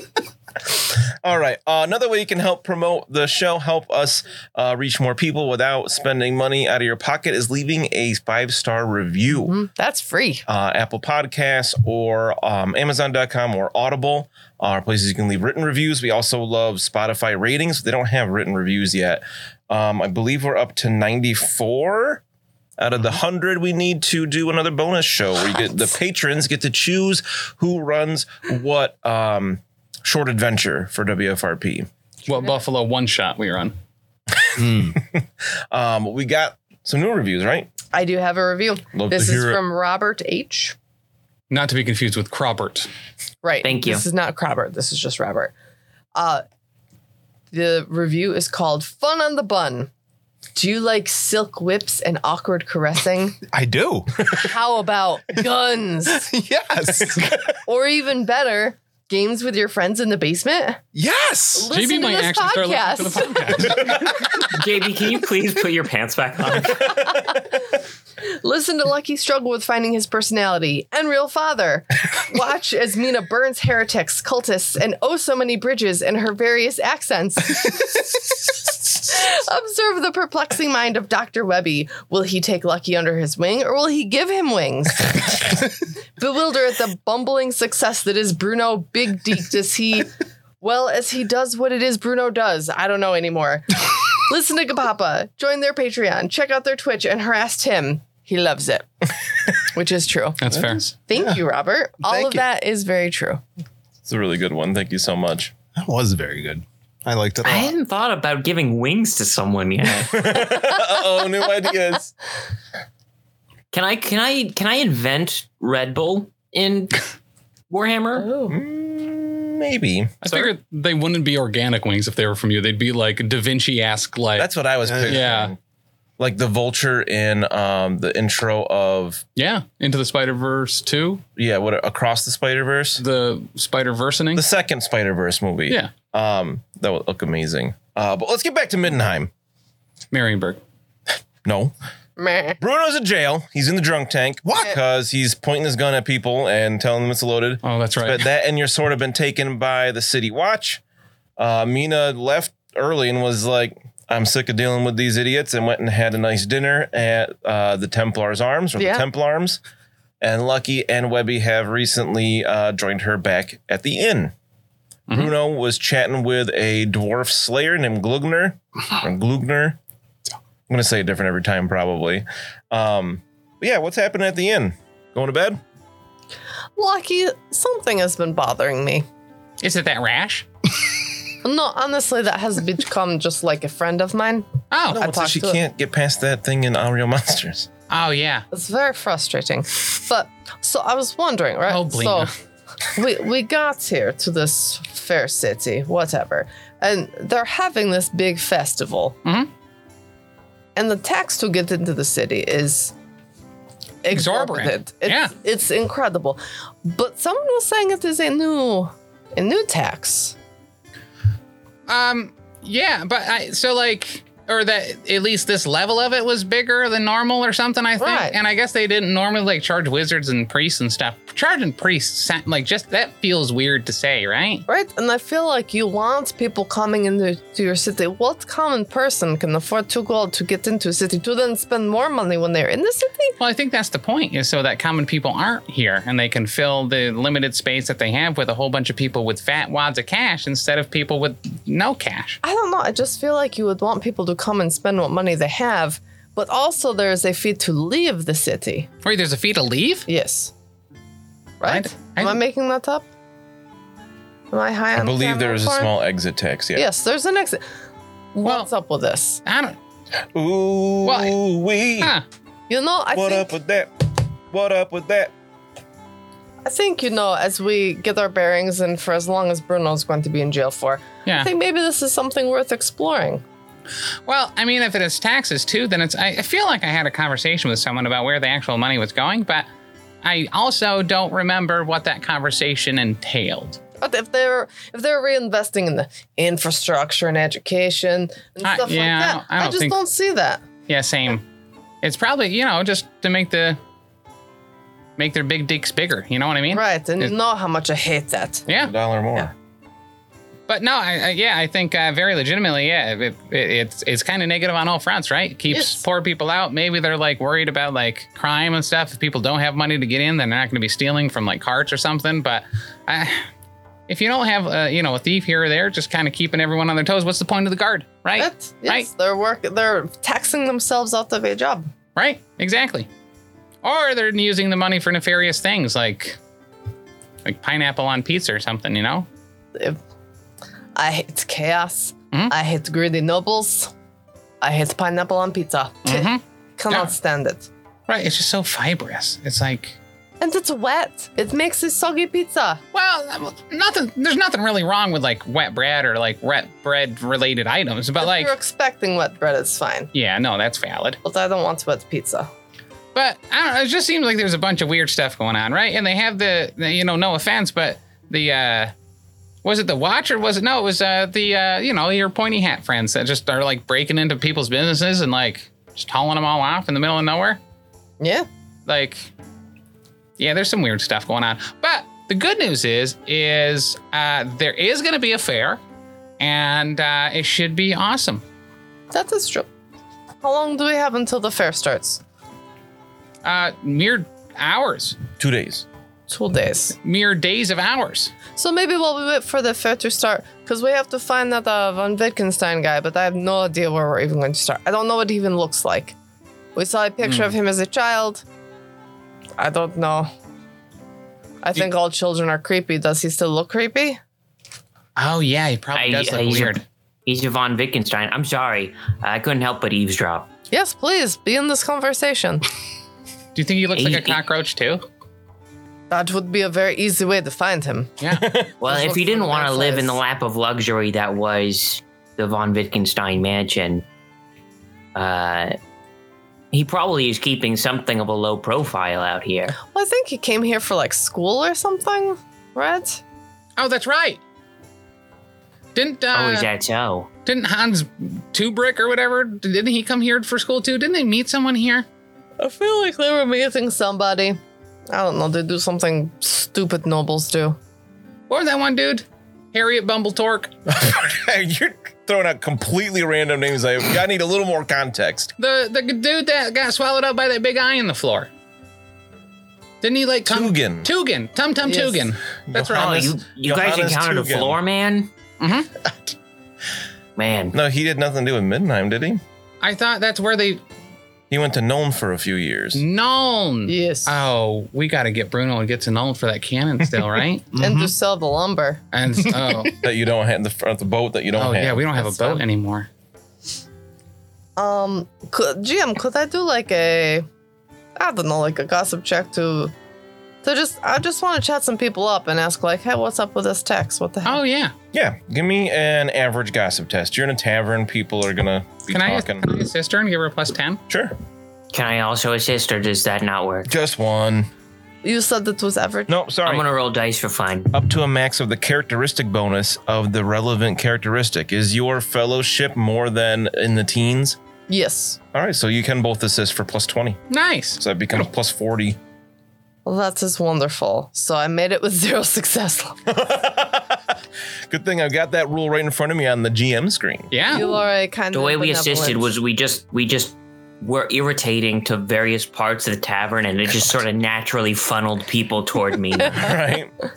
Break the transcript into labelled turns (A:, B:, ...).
A: All right. Uh, another way you can help promote the show, help us uh, reach more people without spending money out of your pocket, is leaving a five star review.
B: Hmm, That's free.
A: uh, Apple Podcasts or um, Amazon.com or Audible are places you can leave written reviews. We also love Spotify ratings. They don't have written reviews yet. Um, I believe we're up to 94 out of the 100 we need to do another bonus show where you get, the patrons get to choose who runs what um, short adventure for WFRP.
C: What Buffalo one shot we were on.
A: Um, we got some new reviews, right?
B: I do have a review.
A: Love
B: this
A: to
B: is
A: hear it.
B: from Robert H.
C: Not to be confused with Cropert.
B: Right.
D: Thank you.
B: This is not Robert. This is just Robert. Uh, the review is called "Fun on the Bun." Do you like silk whips and awkward caressing?
E: I do.
B: How about guns?
E: yes.
B: Or even better, games with your friends in the basement?
E: yes.
B: Listen to this podcast.
C: listening to the podcast.
D: JB, can you please put your pants back on?
B: Listen to Lucky struggle with finding his personality and real father. Watch as Mina burns heretics, cultists, and oh so many bridges in her various accents. Observe the perplexing mind of Dr. Webby. Will he take Lucky under his wing or will he give him wings? Bewilder at the bumbling success that is Bruno Big Deek. Does he, well, as he does what it is Bruno does? I don't know anymore. Listen to Kapapa, join their Patreon, check out their Twitch, and harass Tim. He loves it, which is true.
C: That's fair.
B: Thank you, Robert. All
E: Thank
B: of
E: you.
B: that is very true.
A: It's a really good one. Thank you so much.
E: That was very good. I liked it a
D: I
E: lot.
D: hadn't thought about giving wings to someone yet.
A: Uh oh, new ideas.
D: Can I can I can I invent Red Bull in Warhammer?
C: Oh,
A: Mm, maybe.
C: I figured they wouldn't be organic wings if they were from you. They'd be like Da Vinci esque, like
A: That's what I was picturing.
C: yeah.
A: Like the vulture in um the intro of
C: yeah, into the Spider Verse two,
A: yeah, what across the Spider Verse,
C: the Spider Versening.
A: the second Spider Verse movie.
C: Yeah,
A: um, that would look amazing. Uh, but let's get back to Middenheim.
C: Marienburg.
A: No,
B: Meh.
A: Bruno's in jail. He's in the drunk tank. What? Because he's pointing his gun at people and telling them it's loaded.
C: Oh, that's right.
A: But that and you're sort of been taken by the city watch. Uh, Mina left early and was like, I'm sick of dealing with these idiots and went and had a nice dinner at uh, the Templar's Arms or
B: Yeah.
A: the Templarms. And Lucky and Webby have recently uh, joined her back at the inn.
C: Mm-hmm.
A: Bruno was chatting with a dwarf slayer named Glugner. Or Glugner. I'm going to say it different every time, probably. Um, but yeah, what's happening at the inn? Going to bed?
B: Lucky, something has been bothering me.
C: Is it that rash?
B: No, honestly, that has become just like a friend of mine.
C: Oh,
A: No, it's
B: I
A: that
B: talked
A: she
B: to it.
A: can't get past that thing in Unreal Monsters.
C: oh yeah.
B: It's very frustrating. But so I was wondering, right?
C: Oh, Blina.
B: So we we got here to this fair city, whatever, and they're having this big festival.
C: Mhm.
B: And the tax to get into the city is
C: Exorbitant.
B: exorbitant. It's,
C: Yeah.
B: it's incredible. But someone was saying it is a new a new tax.
C: Um, yeah, but I so like or that at least this level of it was bigger than normal or something. I think,
B: Right.
C: and I guess they didn't normally like charge wizards and priests and stuff. Charging priests, sa- like just that feels weird to say, right?
B: Right? And I feel like you want people coming into to your city. What common person can afford two gold to get into a city to then spend more money when they're in the city?
C: Well, I think that's the point is so that common people aren't here and they can fill the limited space that they have with a whole bunch of people with fat wads of cash instead of people with no cash.
B: I don't know. I just feel like you would want people to come and spend what money they have, but also there is a fee to leave the city.
C: Wait, there's a fee to leave?
B: Yes. Right?
C: I-
B: Am I making that up? Am I high on
A: I believe
B: camera
A: there is a
B: porn?
A: small exit tax. Yeah.
B: Yes, there's an exit. What's up with this?
C: I don't.
A: Ooh wee.
C: Huh.
B: You know, I
A: What
B: think
A: up with that? What up with that?
B: I think, you know, as we get our bearings and for as long as Bruno's going to be in jail for, I
C: Yeah.
B: think maybe this is something worth exploring.
C: Well, I mean, if it is taxes too, then it's. I, I feel like I had a conversation with someone about where the actual money was going, but I also don't remember what that conversation entailed.
B: But if they're if they're reinvesting in the infrastructure and education and
C: I-
B: stuff
C: yeah, I
B: like
C: don't-
B: that,
C: I
B: I,
C: don't
B: just
C: think-
B: don't see that.
C: Yeah, same. It's probably you know just to make the make their big dicks bigger. You know what I mean?
B: Right, and you
C: It-
B: know how much I hate that.
C: Yeah.
A: A dollar more.
C: But no, I, I, yeah, I think uh, very legitimately, yeah, it, it, it's it's kind of negative on all fronts, right? Keeps
B: Yes.
C: poor people out. Maybe they're like worried about like crime and stuff. If people don't have money to get in, then they're not going to be stealing from like carts or something. But I, if you don't have uh, you know a thief here or there, just kind of keeping everyone on their toes. What's the point of the guard, right?
B: That's, yes,
C: Right.
B: they're work they're taxing themselves out of a job.
C: Right? Exactly. Or they're using the money for nefarious things like like pineapple on pizza or something. You know?
B: If- I hate chaos.
C: Mhm.
B: I hate greedy nobles. I hate pineapple on pizza.
C: Mhm.
B: Cannot
C: Yeah.
B: stand it.
C: Right? It's just so fibrous. It's like.
B: And it's wet. It makes a soggy pizza.
C: Well, nothing. There's nothing really wrong with like wet bread or like wet bread related items, but
B: if
C: like,
B: you're expecting wet bread, it's fine.
C: yeah, no, that's valid.
B: But I don't want wet pizza.
C: But I don't know. It just seems like there's a bunch of weird stuff going on, right? And they have the, the you know, no offense, but the uh was it the watch or was it no? It was uh the uh you know your pointy hat friends that just are like breaking into people's businesses and like just hauling them all off in the middle of nowhere.
B: Yeah.
C: like yeah there's some weird stuff going on but the good news is is uh, there is going to be a fair and uh, it should be awesome
B: That is true. How long do we have until the fair starts?
C: uh, mere hours
A: Two days.
B: Two days.
C: mere days of hours
B: So maybe while we wait for the fair to start, because we have to find that uh, von Wittgenstein guy, but I have no idea where we're even going to start. I don't know what he even looks like. We saw a picture of him as a child. I don't know. I
C: Do you-
B: think all children are creepy. Does he still look creepy?
C: oh yeah he probably
D: I-
C: does look
D: I-
C: weird
D: He's Yvonne Wittgenstein. I'm sorry. I couldn't help but eavesdrop.
B: Yes, please be in this conversation.
C: do you think he looks like
D: He-
C: a
D: he-
C: cockroach too
B: that would be a very easy way to find him.
C: yeah
D: Well,
B: Just
D: if you
B: look
D: didn't
B: from
D: want
B: that
D: to live
B: size.
D: in the lap of luxury that was the von Wittgenstein mansion, uh, he probably is keeping something of a low profile out here.
B: Well, I think he came here for like school or something, right?
C: oh that's right didn't
D: oh, is
C: uh,
D: that so?
C: didn't Hans Tubrick or whatever didn't he come here for school too? Didn't they meet someone here?
B: I feel like they were meeting somebody. I don't know. They do something stupid nobles do.
C: What was that one dude? Harriet Bumbletorque.
A: You're throwing out completely random names. I, I need a little more context.
C: The the dude that got swallowed up by that big eye in the floor. Didn't he like come
A: Tugan.
C: Tugan? Tum Tum
B: Yes.
C: Tugan. That's right.
D: Oh,
A: Johannes-
D: you, you guys
A: Johannes
D: encountered
A: Tugan.
D: a floor man?
C: Mhm.
D: Man,
A: Mm-hmm. No, he did nothing to do with Midnight, did he?
C: I thought that's where they
A: He went to Nome for a few years.
C: known.
B: Yes.
C: Oh, we got to get Bruno and get to Nolan for that cannon still, right?
B: And to sell the lumber.
C: And oh,
A: That you don't have the front the boat that you don't
C: oh
A: have.
C: yeah, we don't have a
B: That's
C: boat
B: fun.
C: anymore.
B: Um, could, GM, could I do like a, I don't know, like a gossip check to, to just, I just want to chat some people up and ask like, hey, what's up with this tax? What the hell?
C: Oh yeah.
A: Yeah, give me an average gossip test. You're in a tavern. People are gonna be
C: Can I,
A: talking.
C: can I assist her and give her a plus ten?
A: sure,
D: can I also assist or does that not work?
A: just one.
B: You said it was average.
A: No,
D: I'm
A: sorry.
D: going to roll dice for fun.
A: Up to a max of the characteristic bonus of the relevant characteristic. Is your fellowship more than in the teens?
B: Yes.
A: All right, so you can both assist for plus twenty.
C: Nice.
A: So that becomes plus forty.
B: Well, that is wonderful. So I made it with zero success.
A: Good thing I've got that rule right in front of me on the GM screen.
C: Yeah.
B: You are a kind
D: The
B: of
D: way we assisted
B: benevolent-
D: was we just we just were irritating to various parts of the tavern, and it just sort of naturally funneled people toward me.
A: All right.